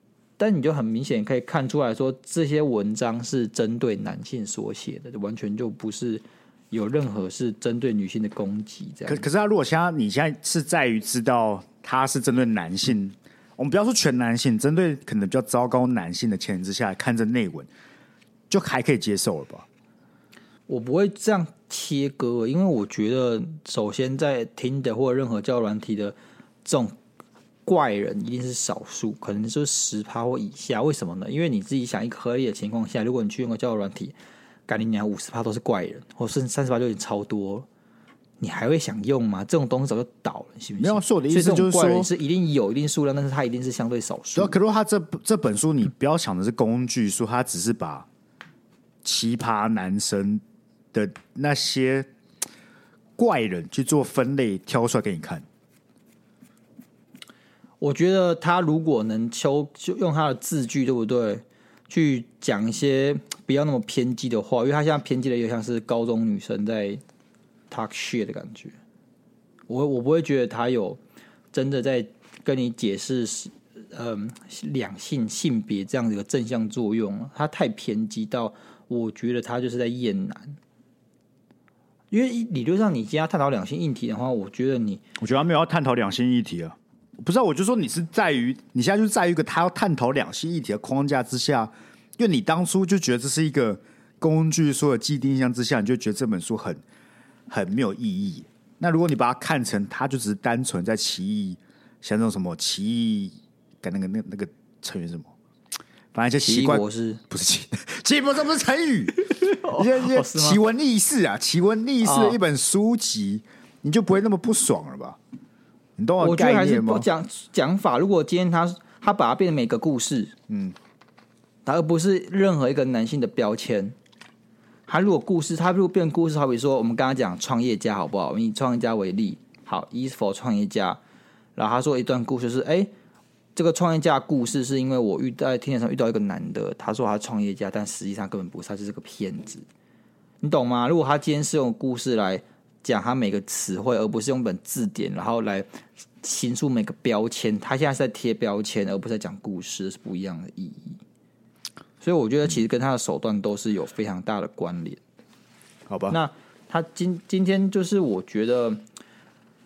但你就很明显可以看出来说，这些文章是针对男性所写的，完全就不是有任何是针对女性的攻击。这可样可是他如果现在你现在是在于知道他是针对男性，我们不要说全男性，针对可能比较糟糕男性的前提之下，看这内文就还可以接受了吧？我不会这样切割，因为我觉得，首先在听的或任何教软体的这种怪人一定是少数，可能就是十趴或以下。为什么呢？因为你自己想一个合理的情况下，如果你去用个教软体，感觉你娘五十趴都是怪人，或甚至三十趴就已经超多了，你还会想用吗？这种东西早就倒了，你信不信？没有是我的意思所以这就种是说怪人是一定有一定数量，但是它一定是相对少对数啊，。可是他这这本书，你不要想的是工具书，他只是把奇葩男生的那些怪人去做分类挑出来给你看。我觉得他如果能修，就用他的字句，对不对？去讲一些不要那么偏激的话，因为他现在偏激的有点像是高中女生在 talk shit 的感觉。我我不会觉得他有真的在跟你解释是，嗯，两性性别这样的一个正向作用了。他太偏激到，我觉得他就是在厌男。因为理论上，你今天要探讨两性议题的话，我觉得你我觉得他没有要探讨两性议题啊，不是、啊，我就说你是在于你现在就是在于一个他要探讨两性议题的框架之下，因为你当初就觉得这是一个工具书的既定印象之下，你就觉得这本书很很没有意义。那如果你把它看成，它就只是单纯在歧义，像那种什么歧义，跟那个那个那个成语是什么，反正一些奇奇异怪博士不是 奇奇异博士不是成语，一些一 些哦是吗奇闻异事啊，奇闻异事的哦一本书籍，你就不会那么不爽了吧？你懂我的觉得概还是念不吗？讲讲法。如果今天他他把它变成每个故事，嗯，而不是任何一个男性的标签。他如果故事，他如果变成故事，好比说我们刚刚讲创业家好不好？以创业家为例，好，is for 创业家。然后他说一段故事是，哎、这个创业家的故事是因为我遇在天台上遇到一个男的，他说他是创业家，但实际上根本不是，他就是个骗子。你懂吗？如果他今天是用故事来讲他每个词汇，而不是用本字典，然后来形塑每个标签，他现在是在贴标签，而不是在讲故事，是不一样的意义。所以我觉得其实跟他的手段都是有非常大的关联。好吧，那他今今天就是我觉得，